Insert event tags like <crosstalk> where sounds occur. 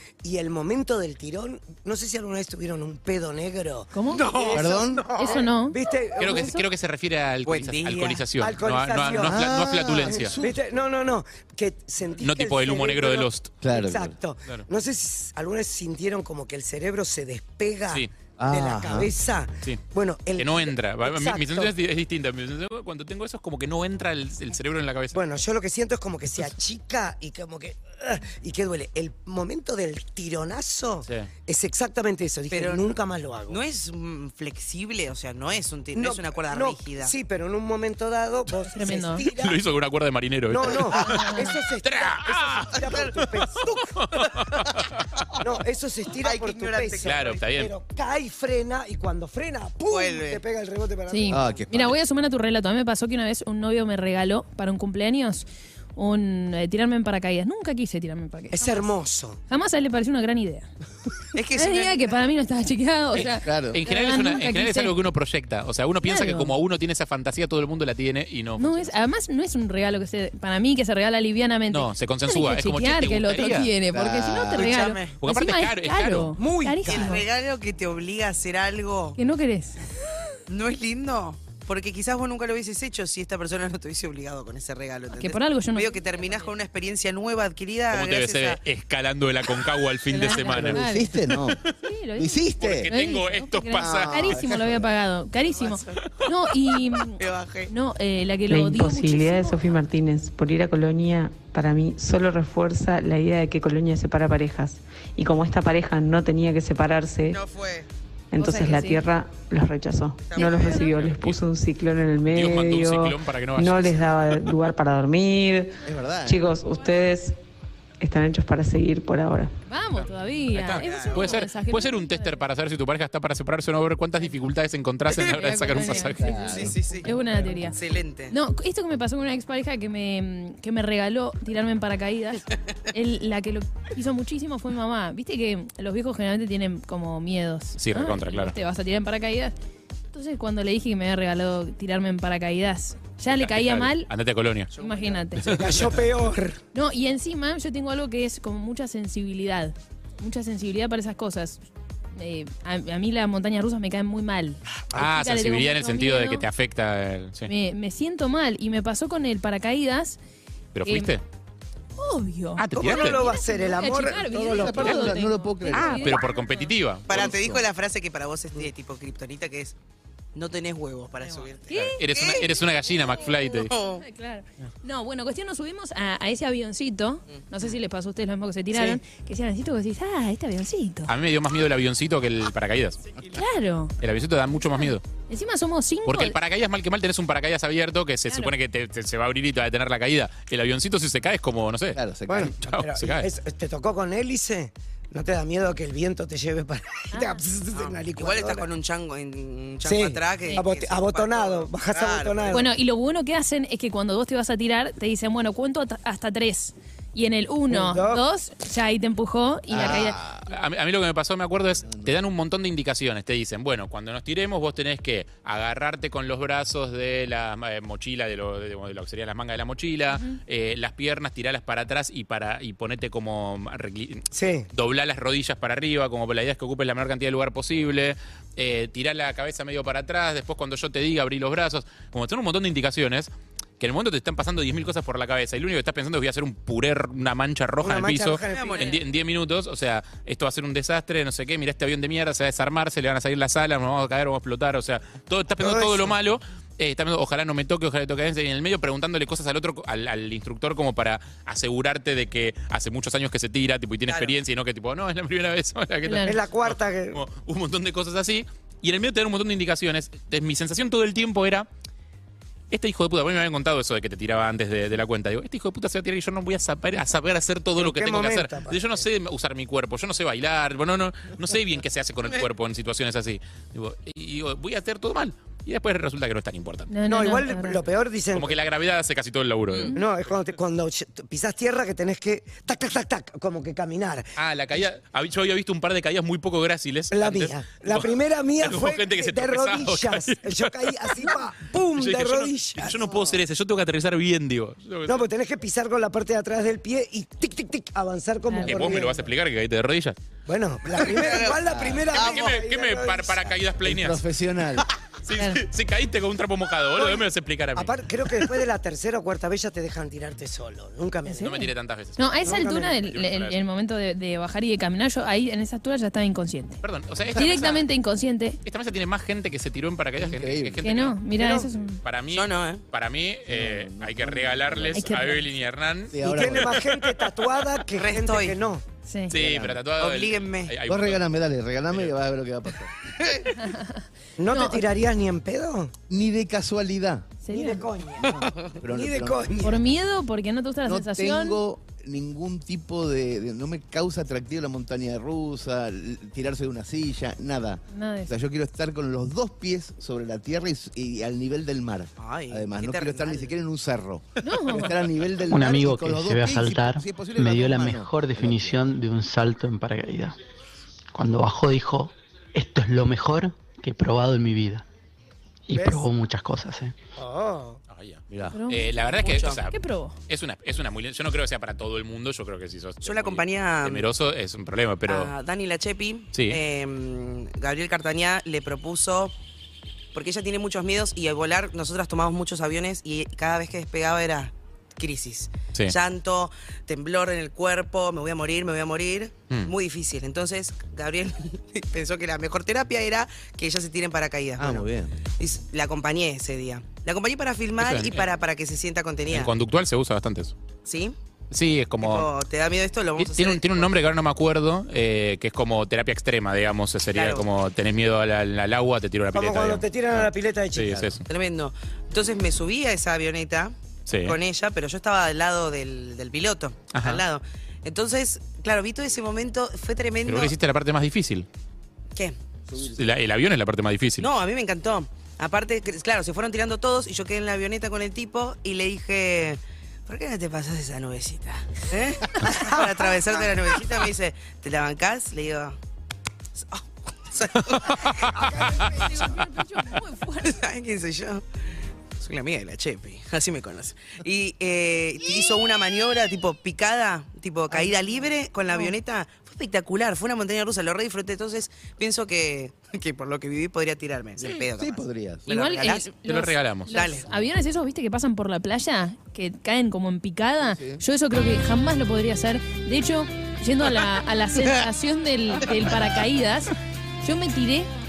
y el momento del tirón, no sé si alguna vez tuvieron un pedo negro. ¿Cómo? ¿Perdón? Eso no. ¿Viste? Creo que, ¿Eso? creo que se refiere a alcoholiza- Buen día. alcoholización, no a- no a- No, a, Alcoholización. fla- no a Ah, flatulencia. Jesús. <laughs> ¿Viste? No, no, no. Que sentí No que tipo el humo negro de cerebro- Lost. Claro. Exacto. Claro. No sé si alguna vez sintieron como que el cerebro se despega Sí. de Ah, Ajá. la cabeza. Sí. Bueno, el Que no entra. Va- mi- Mi Exacto. sensación es, di- es distinta. Mi sensación Cuando tengo eso es como que no entra el, el cerebro en la cabeza. Bueno, yo lo que siento es como que se achica y como que. ugh, y que duele. El momento del tironazo Sí. es exactamente eso. Dije, Pero nunca más lo hago. No es mm, flexible, o sea, no es, un, ti- no es una cuerda no, rígida. Sí, pero en un momento dado vos se Tremendo. estira. <laughs> Lo hizo con una cuerda de marinero. No, ¿viste? no. Eso se estira, ah. eso se estira por tu peso. <laughs> No, eso se estira Ay, qué por tu ignorante peso. que Claro, está bien. Pero cae y frena y cuando frena, ¡pum! Vuelve. Te pega el rebote para Sí. arriba. Ah, qué Mira, voy a sumar a tu relato. A mí me pasó que una vez un novio me regaló para un cumpleaños un eh, tirarme en paracaídas. Nunca quise tirarme en paracaídas. Es hermoso. Jamás a él le pareció una gran idea. Es que Es es una idea una- que para mí no estaba chequeado. O sea, Eh, Claro. En La general, verdad, es, una- en Ah, nunca general es quise. algo que uno proyecta. O sea, uno piensa Claro. que como uno tiene esa fantasía, todo el mundo la tiene y no. no es, además no es un regalo que se, para mí que se regala livianamente. No, se Yo tenés consensúa, que es como, che, chequear ¿te que el otro gustaría? tiene, porque si no te Claro. regalo. Escuchame. Porque aparte Encima es caro, es caro. Muy el carísimo. regalo que te obliga a hacer algo Que no querés. no es lindo. Porque quizás vos nunca lo hubieses hecho si esta persona no te hubiese obligado con ese regalo. ¿entendés? que por algo yo no- Veo que terminás con una experiencia nueva adquirida. Como eh. gracias TBC a- escalando el Aconcagua al fin de Claro. ¿Lo semana. Claro. hiciste? No. Sí, lo ¿Lo hice. Porque hiciste? Lo tengo hice, estos ¿vos qué querés? pasajes. Carísimo lo había pagado, carísimo. No, y Me bajé. no, eh, la que La lo odió imposibilidad de muchísimo- Sofía Martínez por ir a Colonia, para mí, solo refuerza la idea de que Colonia separa parejas. Y como esta pareja no tenía que separarse, No fue. entonces que la sí. Tierra los rechazó. No los recibió, les puso un ciclón en el Dios medio. mandó un ciclón para que no no vayas. les daba lugar para dormir. Es verdad. ¿eh? Chicos, ustedes están hechos para seguir por ahora. Vamos Ahí todavía. está. Ese es un Puede ser, mensaje. puede ser un tester para saber si tu pareja está para separarse o no, ver cuántas dificultades encontrás en la hora de sacar un pasaje. Sí, sí, sí. Es buena la teoría. Excelente. No, esto que me pasó con una expareja que me, que me regaló tirarme en <laughs> paracaídas, el- la que lo hizo muchísimo fue mi mamá. Viste que los viejos generalmente tienen como miedos. Ah, Sí, recontra, claro. Te vas a tirar en paracaídas. Entonces, cuando le dije que me había regalado tirarme en paracaídas, ya le caía mal. Andate a Colonia. Imagínate. Cayó peor. No, y encima yo tengo algo que es como mucha sensibilidad. Mucha sensibilidad para esas cosas. Eh, a, a mí las montañas rusas me caen muy mal. Chica, Ah, le tengo sensibilidad en el mucho sentido de miedo. que te afecta. el- sí. Me, me siento mal. Y me pasó con el paracaídas. ¿Pero eh, fuiste? Obvio. Ah, te ¿Cómo no tiraste. lo va a hacer el Voy a amor? checar, todo videos, lo- La todo película, tengo. no lo puedo creer. Ah, pero por competitiva. Para, te dijo la frase que para vos es de tipo kriptonita, que es no tenés huevos para subirte. Eres una, eres una gallina, McFly. Te dijo. No. Ah, claro. No, bueno, cuestión, nos subimos a, a ese avioncito. No sé si les pasó a ustedes lo mismo que se tiraron. Que ese avioncito que decís, ah, este avioncito. A mí me dio más miedo el avioncito que el paracaídas. Claro. El avioncito da mucho más miedo. Encima somos cinco. Porque el paracaídas, mal que mal, tenés un paracaídas abierto que se supone que te- te- se va a abrir y te va a detener la caída. El avioncito, si se cae, es como, no sé. Claro, se Bueno, cae. chao, Pero, se cae. ¿es- ¿Te tocó con hélice? ¿No te da miedo que el viento te lleve para y te Ah. pss, en <laughs> la Igual estás licuadora? con un chango, en- un chango Sí, atrás que, abot- que se abotonado, ocupa todo. bajás Claro, abotonado. Bueno, y lo bueno que hacen es que cuando vos te vas a tirar, te dicen, bueno, cuento hasta- hasta tres. Y en el uno, Un, dos. dos, ya ahí te empujó y la caída. A mí, a mí lo que me pasó, me acuerdo, es te dan un montón de indicaciones. Te dicen, bueno, cuando nos tiremos, vos tenés que agarrarte con los brazos de la eh, mochila, de lo, de- de lo que serían las mangas de la mochila, eh, las piernas, tirarlas para atrás y para y ponete como recli- Sí. doblar las rodillas para arriba, como la idea es que ocupes la menor cantidad de lugar posible, eh, tirar la cabeza medio para atrás, después cuando yo te diga abrí los brazos, como son un montón de indicaciones. Que en el momento te están pasando 10.000 cosas por la cabeza y lo único que estás pensando es voy a hacer un puré, una mancha roja Una en el mancha piso. roja en el Me voy a morir. piso. En die- en 10 minutos, o sea, esto va a ser un desastre, no sé qué, mirá este avión de mierda, se va a desarmar, se le van a salir las alas, nos vamos a caer, vamos a explotar, o sea, todo, estás pensando Todo todo, lo eso. malo, eh, estás pensando, ojalá no me toque, ojalá me toque, a ese, y en el medio preguntándole cosas al otro, al, al instructor como para asegurarte de que hace muchos años que se tira, tipo, y tiene Claro. experiencia, y no que tipo, no, es la primera vez, <laughs> hola, ¿qué tal?". Claro. Es la cuarta que. Como un montón de cosas así, y en el medio te dan un montón de indicaciones, Entonces, mi sensación todo el tiempo era... Este hijo de puta, a mí me habían contado eso de que te tiraba antes de, de la cuenta. Digo, este hijo de puta se va a tirar y yo no voy a saber, a saber hacer todo lo que qué tengo que hacer. momento, aparte? Digo, Yo no sé usar mi cuerpo, yo no sé bailar, bueno, no, no sé bien qué se hace con <laughs> el cuerpo en situaciones así. Digo, y digo, voy a hacer todo mal. Y después resulta que no es tan importante. No, la igual verdad. lo peor dicen. Como que la gravedad hace casi todo el laburo. digo. No, es cuando, te- cuando pisas tierra que tenés que. Tac, tac, tac, tac. Como que caminar. Ah, la caída. hab- Yo había visto un par de caídas muy poco gráciles. La antes. mía. La Hubo- primera mía <laughs> hubo fue gente que se de tropezaba, rodillas. <laughs> caí. Yo caí así, pa, ¡pum! Y yo de dije, yo no- rodillas. Yo no puedo ser ese, yo tengo que aterrizar bien, digo. Yo- No, pues tenés que pisar con la parte de atrás del pie y tic, tic, tic, avanzar Eh, como. ¿Vos me lo corriendo. vas a explicar que caíste de rodillas? Bueno, la primera, <laughs> igual la primera. ¿Qué vez. me, qué me par- paracaídas planeas? <laughs> Profesional. Si, si- si caíste con un trapo mojado, boludo, me lo vas a explicar a mí. Aparte, creo que después de la tercera o cuarta vez ya te dejan tirarte solo. Nunca me No me tiré tantas veces. No, a esa Nunca altura, me- el, Yo el- no la- el momento de, de bajar y de caminar, yo ahí en esa altura ya estaba inconsciente. Perdón, o sea, esta Directamente inconsciente. Mesa, esta mesa tiene más gente que se tiró en paracaídas que, que Increíble. gente Que no, mira, eso es un... Para mí, Yo no, ¿eh? para mí eh, hay que regalarles Hay que- a Evelyn y Hernán. Sí, Y ahora tiene voy. más gente tatuada que Re gente estoy. que no. Sí. Sí, pero tatuado. el- Oblíguenme. hay- hay- Vos regalame, dale, regalame y vas a ver lo que va a pasar. ¿No, No. te tirarías ni en pedo? Ni de casualidad. Ni Sería- <laughs> de coña. Pero- ni de pero- coña. Por miedo, porque no te gusta la no sensación. tengo ningún tipo de, de- No me causa atractivo la montaña rusa, l- tirarse de una silla, nada. Nada de O eso. <laughs> sea, yo quiero estar con los dos pies sobre la tierra y, s- y al nivel del mar. Ay, Además, qué no quiero estar ni terrenal. siquiera en <laughs> un cerro. Quiero No. estar al nivel del Un mar. y amigo con que los dos se ve a pies, si po- saltar si es posible, me las dio dos la manos. mejor definición de un salto en paracaídas. Cuando bajó dijo, esto es lo mejor que he probado en mi vida. Y ¿Ves? probó muchas cosas, ¿eh? Oh. Ay, ya. Mirá. Pero- Eh, la verdad es que, Mucho. o sea, ¿Qué probó? es una, es una muy linda- Yo no creo que sea para todo el mundo. Yo creo que si sos Yo muy la compañía- Ah, temeroso es un problema, pero a Dani Lachepi, Sí. eh, Gabriel Cartañá le propuso, porque ella tiene muchos miedos y al volar nosotras tomamos muchos aviones y cada vez que despegaba era crisis. Sí. Llanto, temblor en el cuerpo, me voy a morir, me voy a morir. Mm. Muy difícil. Entonces Gabriel <laughs> pensó que la mejor terapia era que ella se tire en paracaídas. Ah, Bueno, muy bien. y s- la acompañé ese día. La acompañé para Eso filmar en- y para, para que se sienta contenida. en conductual se usa bastante eso. ¿Sí? Sí, es como. Tipo, ¿Te da miedo esto? Lo vamos a hacer. Tiene un, tiene un nombre que ahora no me acuerdo, eh, que es como terapia extrema, digamos. eh, Sería Claro. como tenés miedo al, al- al agua, te tiro a la Como pileta. cuando digamos. te tiran a la pileta de Sí, chicas. es eso. Tremendo. Entonces me subí a esa avioneta Sí. con ella, pero yo estaba al lado del, del piloto. Ajá. Al lado. Entonces, claro, vi todo ese momento, fue tremendo. Pero vos hiciste la parte más difícil. ¿Qué? La- el avión es la parte más difícil. No, a mí me encantó. Aparte, cl- claro, se fueron tirando todos y yo quedé en la avioneta con el tipo y le dije, ¿por qué no te pasas esa nubecita? ¿Eh? <laughs> Para atravesarte la nubecita me dice, ¿te la bancás? Le digo, "Oh". <laughs> Muy fuerte. <laughs> ¿Saben quién soy yo? Soy la amiga de la Chepi, así me conoce. Y eh, hizo una maniobra tipo picada, tipo caída libre con la avioneta. Fue espectacular, fue una montaña rusa, lo re disfruté. Entonces pienso que, <laughs> que por lo que viví podría tirarme. del pedo, Sí, capaz. podrías. ¿Me lo Igual, regalás? eh, Te lo los- regalamos. los Dale. aviones esos, viste, que pasan por la playa, que caen como en picada. Yo eso creo que jamás lo podría hacer. De hecho, yendo a la, a la sensación del, del paracaídas, yo me tiré,